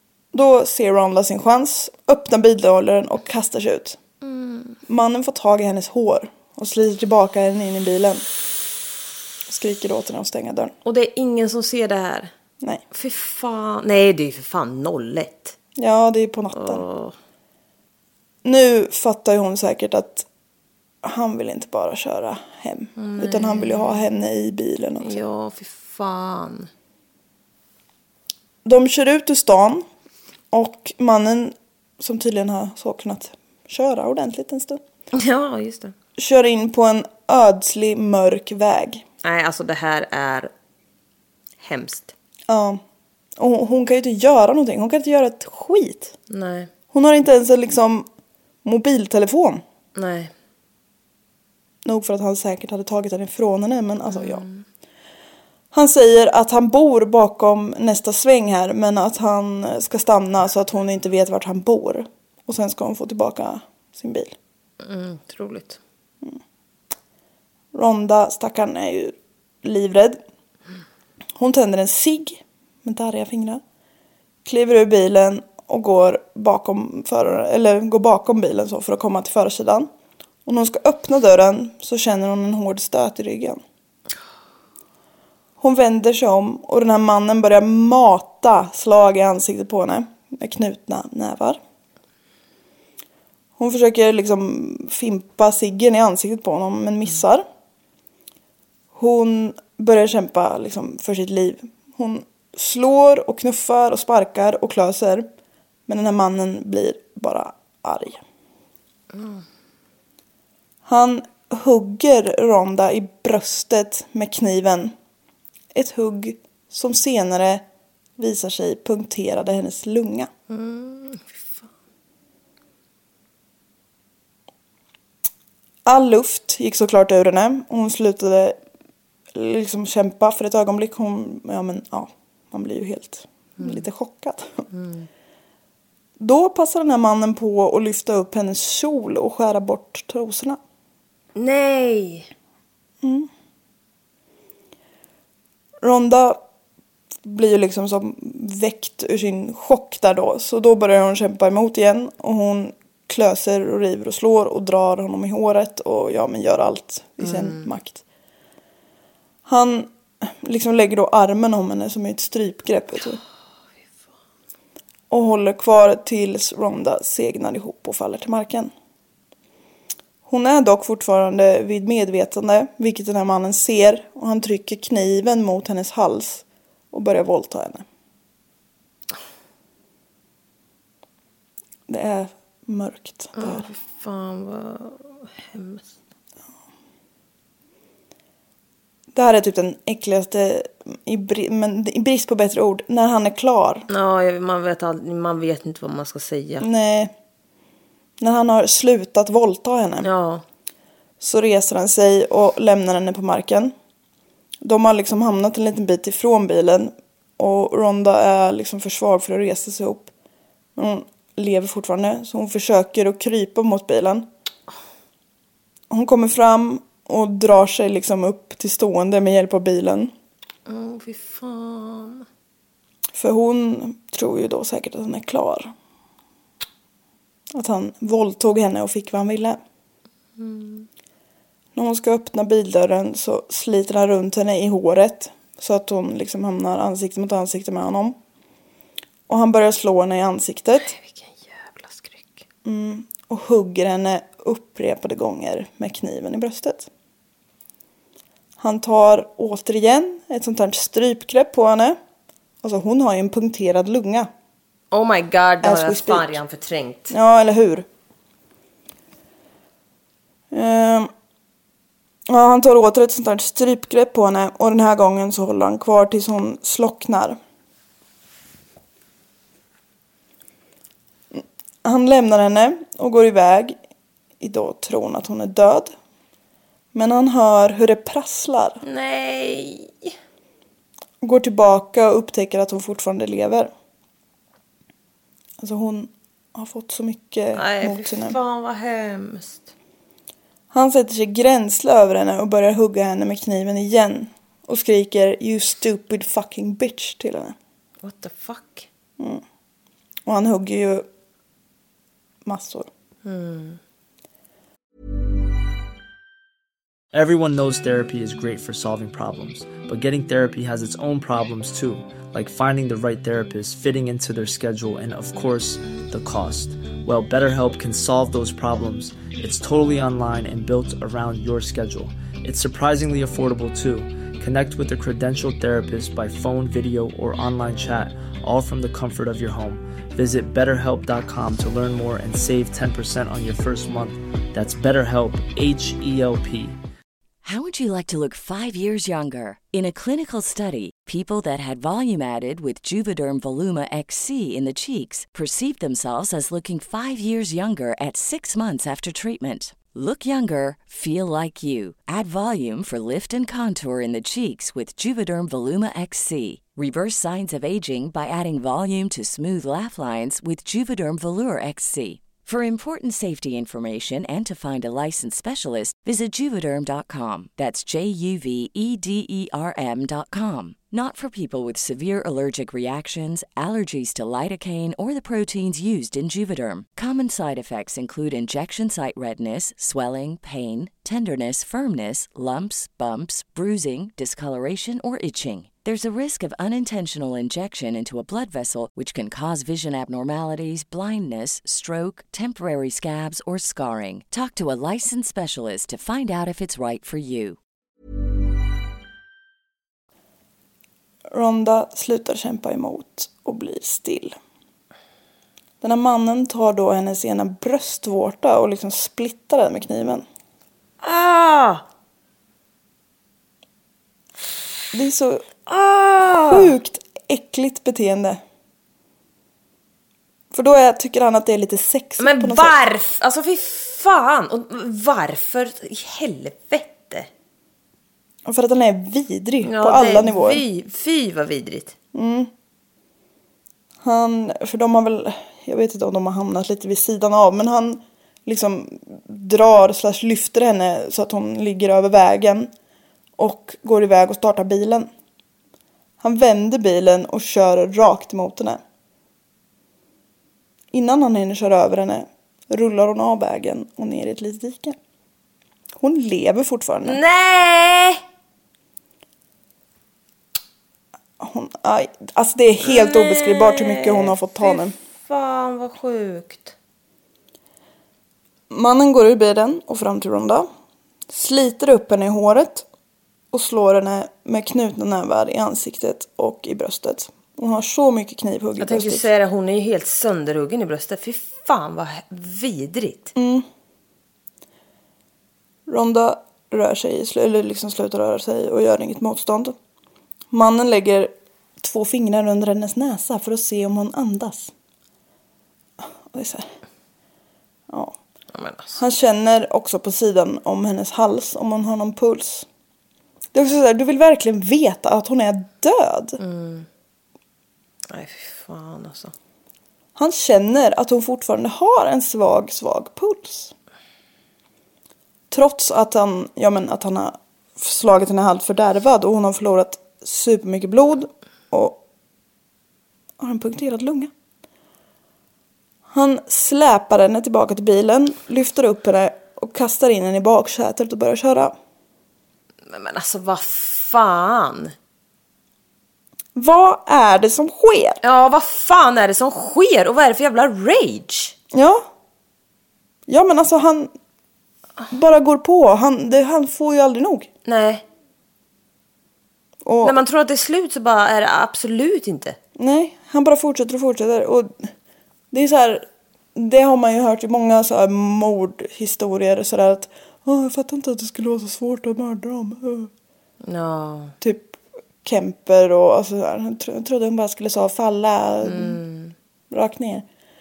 Då ser Ronda sin chans, öppnar bildörren och kastar sig ut. Mm. Mannen får tag i hennes hår och sliter tillbaka henne in i bilen. Skriker åt henne att stänga dörren. Och det är ingen som ser det här. Nej. Fy fan. Nej, det är ju för fan 01. Ja, det är på natten. Nu fattar ju hon säkert att han vill inte bara köra hem. Utan han vill ju ha henne i bilen också. Ja, fy fan. De kör ut ur stan och mannen som tydligen har så kunnat köra ordentligt en stund Ja, just det. kör in på en ödslig mörk väg. Nej, alltså det här är hemskt. Ja. Och hon- hon kan ju inte göra någonting. Hon kan inte göra ett skit. Nej, Hon har inte ens en liksom mobiltelefon. nej. Nog för att han säkert hade tagit den ifrån henne men alltså ja. Han säger att han bor bakom nästa sväng här men att han ska stanna så att hon inte vet vart han bor. Och sen ska hon få tillbaka sin bil. Mm, otroligt. Ronda, stackaren, är ju livrädd. Hon tänder en cigg med darriga fingrar. Kliver ur bilen och går bakom, förare, eller går bakom bilen så för att komma till förarsidan. Och när hon ska öppna dörren så känner hon en hård stöt i ryggen. Hon vänder sig om och den här mannen börjar mata slag i ansiktet på henne med knutna nävar. Hon försöker liksom fimpa ciggen i ansiktet på honom men missar. Hon börjar kämpa liksom för sitt liv. Hon slår och knuffar och sparkar och klöser. Men den här mannen blir bara arg. Han hugger Ronda i bröstet med kniven. Ett hugg som senare visar sig punkterade hennes lunga. All luft gick såklart ur henne och hon slutade liksom kämpa för ett ögonblick. Hon, ja men ja, man blir ju helt lite chockad. Då passar den här mannen på att lyfta upp hennes kjol och skära bort trosorna. Nej! Ronda blir ju liksom som väckt ur sin chock där då. Så då börjar hon kämpa emot igen och hon klöser och river och slår och drar honom i håret och ja men gör allt i sin makt. Han liksom lägger då armen om henne som i ett strypgrepp vet du. Och håller kvar tills Ronda segnar ihop och faller till marken. Hon är dock fortfarande vid medvetande, vilket den här mannen ser och han trycker kniven mot hennes hals och börjar våldta henne. Det är mörkt. Det här. Fy fan vad hemskt. det här är typ den äckligaste, i, bri- men, i brist på bättre ord, när han är klar. Ja, jag- man vet, aldrig, man vet inte vad man ska säga. Nej. När han har slutat våldta henne. Ja. Så reser han sig och lämnar henne på marken. De har liksom hamnat en liten bit ifrån bilen och Ronda är liksom för svag för att resa sig upp. Men hon lever fortfarande så hon försöker att krypa mot bilen. Hon kommer fram och drar sig liksom upp till stående med hjälp av bilen. Åh, Mm, fy fan. För hon tror ju då säkert att han är klar. Att han våldtog henne och fick vad han ville. Mm. När hon ska öppna bildörren så sliter han runt henne i håret. Så att hon liksom hamnar ansikte mot ansikte med honom. Och han börjar slå henne i ansiktet. Mm. Vilken jävla skräck. Och hugger henne upprepade gånger med kniven i bröstet. Han tar återigen ett sånt här strypgrepp på henne. Alltså hon har ju en punkterad lunga. Oh my god, det har As we jag fan speak. redan förträngt. Ja, eller hur? Ehm, ja, han tar åter ett sånt här strypgrepp på henne och den här gången så håller han kvar tills hon slocknar. Han lämnar henne och går iväg i då tron att hon är död. Men han hör hur det prasslar Nej. och går tillbaka och upptäcker att hon fortfarande lever. Alltså hon har fått så mycket Nej, mot fy sina... fan vad hemskt. Han sätter sig gränsle över henne och börjar hugga henne med kniven igen. Och skriker “You stupid fucking bitch” till henne. What the fuck? Och han hugger ju massor. Everyone knows therapy is great for solving problems, but getting therapy has its own problems too, like finding the right therapist, fitting into their schedule, and of course, the cost. Well, BetterHelp can solve those problems. It's totally online and built around your schedule. It's surprisingly affordable too. Connect with a credentialed therapist by phone, video, or online chat, all from the comfort of your home. Visit betterhelp.com to learn more and save 10% on your first month. That's BetterHelp, H E L P. How would you like to look five years younger? In a clinical study, people that had volume added with Juvederm Voluma XC in the cheeks perceived themselves as looking five years younger at six months after treatment. Look younger, feel like you. Add volume for lift and contour in the cheeks with Juvederm Voluma XC. Reverse signs of aging by adding volume to smooth laugh lines with Juvederm Volure XC. For important safety information and to find a licensed specialist, visit juvederm.com. That's J U V E D E R M.com. Not for people with severe allergic reactions, allergies to lidocaine, or the proteins used in Juvederm. Common side effects include injection site redness, swelling, pain, tenderness, firmness, lumps, bumps, bruising, discoloration, or itching. There's a risk of unintentional injection into a blood vessel, which can cause vision abnormalities, blindness, stroke, temporary scabs, or scarring. Talk to a licensed specialist to find out if it's right for you. Ronda slutar kämpa emot och blir still. Den här mannen tar då hennes ena bröstvårta och liksom splittar den med kniven. Ah! Det är så Ah! sjukt äckligt beteende. För då är, tycker han att det är lite sexigt på Men något sätt. varför? Alltså fy fan! Och varför i helvete? Och För att den är vidrig Ja, på alla det- nivåer. Fy, fy vad vidrigt. Han, för de har väl jag vet inte om de har hamnat lite vid sidan av, men han liksom drar slash lyfter henne så att hon ligger över vägen och går iväg och startar bilen. Han vänder bilen och kör rakt emot henne. Innan han hinner köra över henne rullar hon av vägen och ner i ett litet dike. Hon lever fortfarande. Nej! Hon, aj, alltså det är helt obeskrivbart hur mycket hon har fått ta nu. Fan vad sjukt. Mannen går ur bilen och fram till Ronda, sliter upp henne i håret och slår henne med knutna nävar i ansiktet och i bröstet. Hon har så mycket knivhugg i Jag tänkte bröstet. ju säga det, hon är ju helt sönderhuggen i bröstet. Fy fan vad he- vidrigt. Mm. Ronda rör sig, i slu- eller liksom slutar röra sig och gör inget motstånd. Mannen lägger två fingrar under hennes näsa för att se om hon andas. Och det är så här. Ja. Ja, men alltså. Han känner också på sidan om hennes hals om hon har någon puls. Det är också så här, du vill verkligen veta att hon är död. Nej fy fan alltså. Han känner att hon fortfarande har en svag, svag puls. Trots att han, ja men att han har slagit henne halvt fördärvad och hon har förlorat supermycket blod och har en punkterad lunga. Han släpar henne tillbaka till bilen, lyfter upp henne och kastar in henne i baksätet och börjar köra. Men, men alltså vad fan. Vad är det som sker? Ja vad fan är det som sker och vad är det för jävla rage? Ja. Ja men alltså han bara går på. Han, det, han får ju aldrig nog. Nej. Och, När man tror att det är slut så bara är det absolut inte. Nej, han bara fortsätter och fortsätter. Och det är så här, det har man ju hört i många så här mordhistorier. Så där att, "Åh, jag fattar inte att det skulle vara så svårt att mörda dem. Åh." Ja. Typ Kemper och alltså, så här. Han tro- han trodde hon bara skulle så falla rakt ner.